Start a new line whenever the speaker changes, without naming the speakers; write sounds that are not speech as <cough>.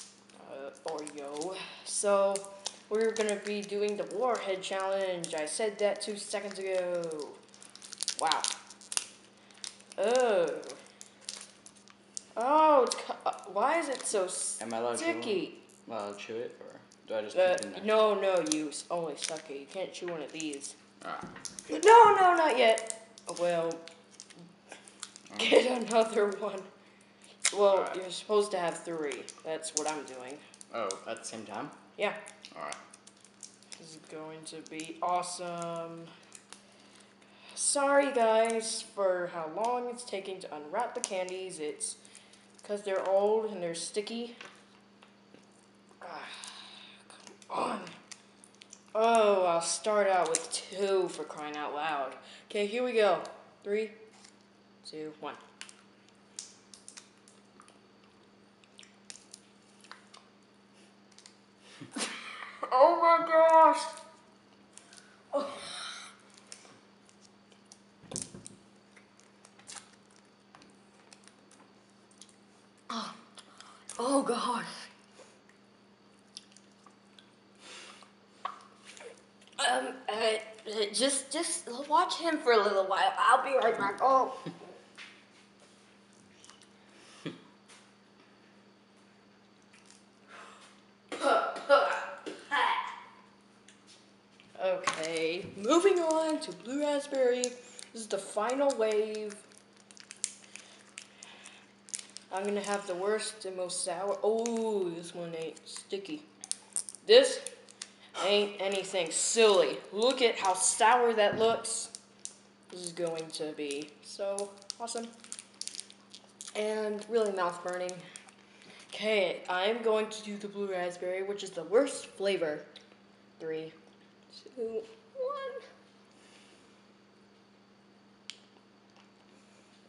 Uh, or yo. So, we're gonna be doing the Warhead Challenge. I said that two seconds ago. Wow. Oh. Oh, uh, why is it so
Am I
sticky?
To? Am I allowed chew it, or do I just
Uh,
keep it in there?
no, no, you s- only suck it. You can't chew one of these.
Ah.
No, no, not yet. Well, get another one. Well,
Alright.
you're supposed to have three. That's what I'm doing.
Oh, at the same time.
Yeah,
All right.
this is going to be awesome. Sorry, guys, for how long it's taking to unwrap the candies. It's because they're old and they're sticky. Ah, come on. Oh, I'll start out with two for crying out loud. Okay, here we go. Three, two, one. <laughs> oh my gosh! Oh. Oh, oh gosh. Um, uh, uh, just, just watch him for a little while. I'll be right back. Oh. okay, moving on to blue raspberry. This is the final wave. I'm gonna have the worst and most sour. Oh, this one ain't sticky. This ain't anything silly. Look at how sour that looks. This is going to be so awesome. And really mouth burning. Okay, I'm going to do the blue raspberry, which is the worst flavor. Three, two, one.